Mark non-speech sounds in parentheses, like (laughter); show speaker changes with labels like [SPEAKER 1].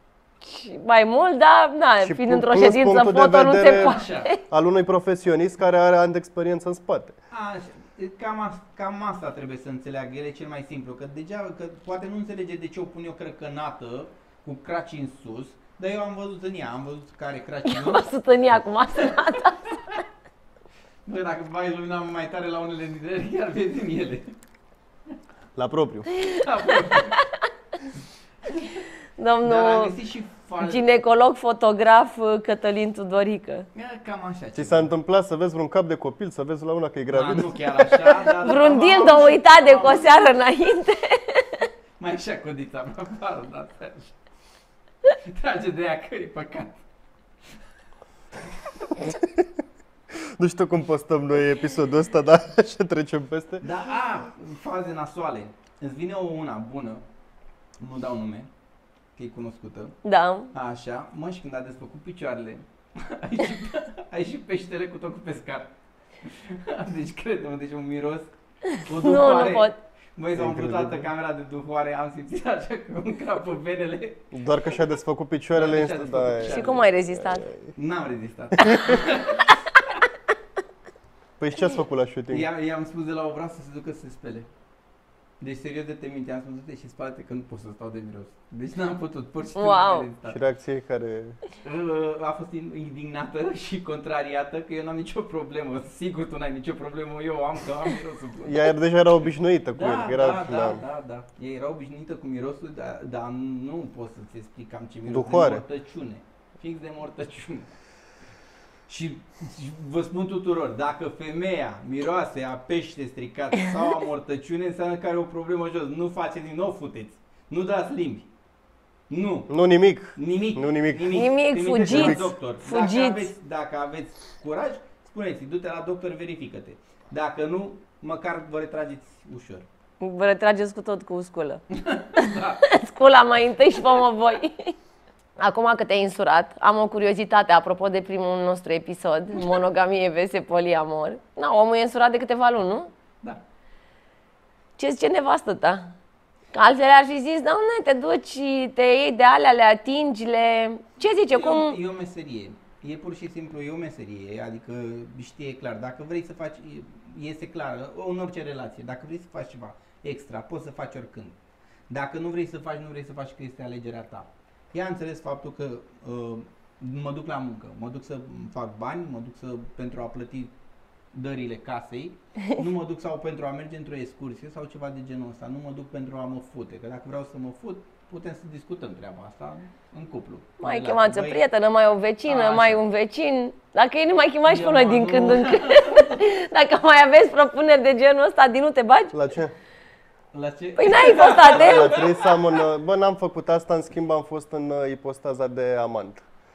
[SPEAKER 1] Mai mult, dar, da,
[SPEAKER 2] Și
[SPEAKER 1] fiind
[SPEAKER 2] pu-
[SPEAKER 1] într-o
[SPEAKER 2] plus
[SPEAKER 1] ședință
[SPEAKER 2] punctul de
[SPEAKER 1] foto, nu se
[SPEAKER 2] vedere-
[SPEAKER 1] poate.
[SPEAKER 3] Așa.
[SPEAKER 2] Al unui profesionist care are ani de experiență în spate.
[SPEAKER 3] Așa, cam, as, cam asta trebuie să înțeleagă, el e cel mai simplu, că degeaba, că poate nu înțelege de ce o pun eu crăcănată cu craci în sus, dar eu am văzut în ea, am văzut că are craci în (laughs)
[SPEAKER 1] O
[SPEAKER 3] sus.
[SPEAKER 1] să tănia acum asta. (laughs)
[SPEAKER 3] Bă, dacă vai lumina mai tare la unele dintre ele, chiar vezi în ele.
[SPEAKER 2] La propriu. (laughs)
[SPEAKER 3] Da, bă. Dar am
[SPEAKER 1] Domnul
[SPEAKER 3] găsit și fal...
[SPEAKER 1] ginecolog, fotograf uh, Cătălin Tudorică.
[SPEAKER 3] Ia, Cam așa
[SPEAKER 2] Ți
[SPEAKER 3] ceva.
[SPEAKER 2] s-a întâmplat să vezi vreun cap de copil, să vezi la una că e
[SPEAKER 3] Da,
[SPEAKER 2] gravidă?
[SPEAKER 3] nu chiar așa, dar... (laughs)
[SPEAKER 1] Vreun
[SPEAKER 3] am-
[SPEAKER 1] dildo
[SPEAKER 3] am-
[SPEAKER 1] uitat de
[SPEAKER 3] am-
[SPEAKER 1] cu o seară înainte. (laughs)
[SPEAKER 3] Mai așa codița mea afară, dar așa. Trage de ea că e păcat. (laughs)
[SPEAKER 2] Nu știu cum postăm noi episodul ăsta, dar așa trecem peste.
[SPEAKER 3] Da, a, faze nasoale. Îți vine o una bună, nu dau nume, că e cunoscută,
[SPEAKER 1] Da.
[SPEAKER 3] așa, mă, și când a desfăcut picioarele, (laughs) ai și, ai și peștele cu tot cu pescar. (laughs) Deci crede-mă, deci un miros, o (laughs)
[SPEAKER 1] Nu,
[SPEAKER 3] duhoare.
[SPEAKER 1] nu pot.
[SPEAKER 3] Băi, s-a umplut
[SPEAKER 2] Incredibil.
[SPEAKER 3] toată camera de duhoare, am simțit așa că îmi crapă venele.
[SPEAKER 2] Doar că și-a desfăcut picioarele
[SPEAKER 3] Doar că și-a
[SPEAKER 2] instant.
[SPEAKER 3] desfăcut
[SPEAKER 2] Da,
[SPEAKER 3] picioarele.
[SPEAKER 1] Și cum ai rezistat?
[SPEAKER 3] N-am rezistat.
[SPEAKER 2] Păi și ce ați făcut la shooting?
[SPEAKER 3] I-am, i-am spus de la o vreau să se ducă să se spele. Deci serios de te minte, am spus du-te și spate că nu pot să stau de miros. Deci n-am putut, pur și simplu
[SPEAKER 1] Wow.
[SPEAKER 3] n-am rezistat.
[SPEAKER 2] Și reacție care...
[SPEAKER 3] Uh, A fost in- indignată (laughs) și contrariată că eu n-am nicio problemă. Sigur tu n-ai nicio problemă, eu am că am mirosul bun.
[SPEAKER 2] Ea deja era obișnuită cu
[SPEAKER 3] Da,
[SPEAKER 2] el. Era,
[SPEAKER 3] da, da, da, da. Ea era obișnuită cu mirosul, dar, dar nu pot să-ți explic cam ce miros
[SPEAKER 2] Duhoare.
[SPEAKER 3] de mortăciune. Fix de mortăciune. Și și vă spun tuturor, dacă femeia miroase a pește stricat sau a mortăciune, înseamnă că are o problemă jos. Nu faceți din nou futeți. Nu dați limbi. Nu.
[SPEAKER 2] Nu nimic.
[SPEAKER 3] Nimic.
[SPEAKER 2] Nu nimic.
[SPEAKER 1] Nimic,
[SPEAKER 3] Trimiteți
[SPEAKER 1] fugiți,
[SPEAKER 3] la doctor.
[SPEAKER 1] fugiți.
[SPEAKER 3] Dacă aveți, dacă aveți curaj, spuneți du-te la doctor, verifică-te. Dacă nu, măcar vă retrageți ușor.
[SPEAKER 1] Vă retrageți cu tot cu sculă. (laughs)
[SPEAKER 3] Da.
[SPEAKER 1] Scula mai întâi și pomă voi. Acum că te-ai insurat, am o curiozitate apropo de primul nostru episod, (laughs) monogamie vs poliamor. Na, omul e însurat de câteva luni, nu?
[SPEAKER 3] Da.
[SPEAKER 1] Ce zice nevastă ta? Că altfel ar fi zis, da, nu, te duci, te iei de alea, le atingi, le... Ce zice,
[SPEAKER 3] E o,
[SPEAKER 1] cum...
[SPEAKER 3] e o meserie. E pur și simplu, e o meserie, adică știe clar. Dacă vrei să faci, este clar, în orice relație, dacă vrei să faci ceva extra, poți să faci oricând. Dacă nu vrei să faci, nu vrei să faci, că este alegerea ta. Ea a înțeles faptul că uh, mă duc la muncă, mă duc să fac bani, mă duc să, pentru a plăti dările casei, (laughs) nu mă duc sau pentru a merge într-o excursie sau ceva de genul ăsta, nu mă duc pentru a mă fute, că dacă vreau să mă fut, putem să discutăm treaba asta în cuplu.
[SPEAKER 1] Mai
[SPEAKER 3] Relație.
[SPEAKER 1] chemați o
[SPEAKER 3] Băi,
[SPEAKER 1] prietenă, mai o vecină,
[SPEAKER 3] Așa.
[SPEAKER 1] mai un vecin. Dacă ei nu mai chemați și
[SPEAKER 3] Eu
[SPEAKER 1] pe noi
[SPEAKER 3] mă
[SPEAKER 1] din
[SPEAKER 3] duc.
[SPEAKER 1] când în când. (laughs) Dacă mai aveți propuneri de genul ăsta, din nu te bagi?
[SPEAKER 2] La ce?
[SPEAKER 3] La ce?
[SPEAKER 1] Păi n-ai fost
[SPEAKER 2] La
[SPEAKER 1] atent?
[SPEAKER 2] trei să am în... Bă, n-am făcut asta, în schimb am fost în uh, ipostaza de amant.